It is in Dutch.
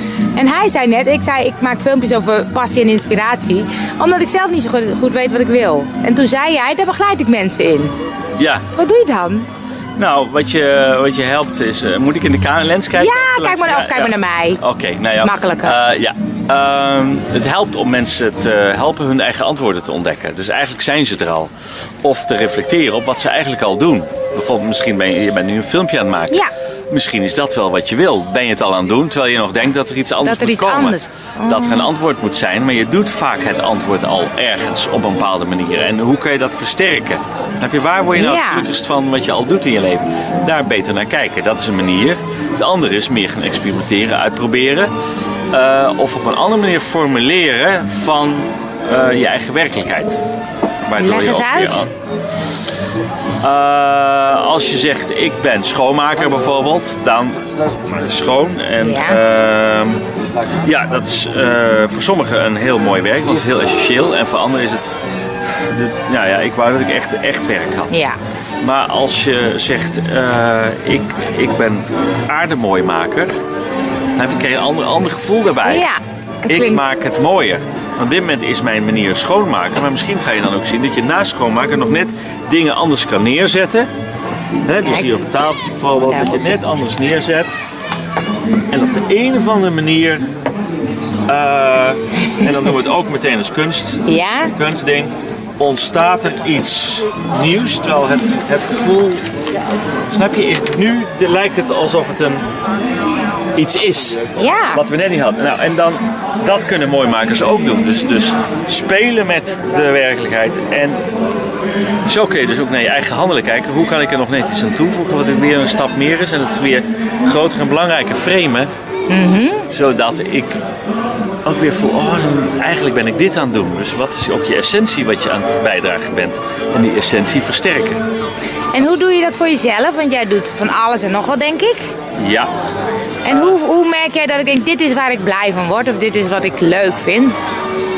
En hij zei net, ik zei, ik maak filmpjes over passie en inspiratie. Omdat ik zelf niet zo goed, goed weet wat ik wil. En toen zei jij, daar begeleid ik mensen in. Ja, Wat doe je dan? nou, wat je, wat je helpt is... eh, moet ik in de ka- lens kijken? Ja, kijk maar- of kijk maar naar mij. Oké, nou ja. Makkelijker. Eh, ja. Ehm, het helpt om mensen te helpen hun eigen antwoorden te ontdekken. Dus eigenlijk zijn ze er al. Of te reflecteren op wat ze eigenlijk al doen. Bijvoorbeeld, misschien ben je, je bent nu een filmpje aan het maken. Ja. Misschien is dat wel wat je wil. Ben je het al aan het doen, terwijl je nog denkt dat er iets anders Dat er moet iets komen. anders- Dat er een antwoord moet zijn, maar je doet vaak het antwoord al ergens op een bepaalde manier. En hoe kan je dat versterken? Heb je waar word je nou Ja. het gelukkigst van wat je al doet in je leven? Daar beter naar kijken, dat is een manier. Het andere is meer gaan experimenteren, uitproberen. Eh, of op een andere manier formuleren van eh, je eigen werkelijkheid. Waardoor Leg je eens ook weer uit. aan- eh, als je zegt ik ben schoonmaker bijvoorbeeld, dan schoon. En, Ja. ehm, ja, dat is eh, voor sommigen een heel mooi werk, want het is heel essentieel. En voor anderen is het. dit- nou ja, ik wou dat ik echt, echt werk had. Ja. Maar als je zegt eh, ik, ik ben aardemooimaker, dan heb ik een ander, ander gevoel daarbij. Ja, dat ik klinkt- maak het mooier. Want Op dit moment is mijn manier schoonmaken, maar misschien ga je dan ook zien dat je na schoonmaken nog net dingen anders kan neerzetten. Hè, dus Kijk. hier op tafel bijvoorbeeld, Ja, dat je het goed. net anders neerzet. En op de een of andere manier, eh, en dan doen we het ook meteen als kunst, Ja? kunstding, ontstaat er iets nieuws. Terwijl het, het gevoel, snap je, is nu de- lijkt het alsof het een, iets is. Ja. Wat we net niet hadden. Nou, en dan, dat kunnen mooimakers ook doen. Dus, dus spelen met de werkelijkheid. En zo kun je dus ook naar je eigen handelen kijken. Hoe kan ik er nog net iets aan toevoegen wat er weer een stap meer is. En het weer groter en belangrijker framen. Zodat ik ook weer voel, oh, dan- eigenlijk ben ik dit aan het doen. Dus wat is ook je essentie wat je aan het bijdragen bent. En die essentie versterken. En hoe doe je dat voor jezelf? Want jij doet van alles en nog wat, denk ik. Ja, Ah. En hoe, hoe merk jij dat ik denk, dit is waar ik blij van word? Of dit is wat ik leuk vind?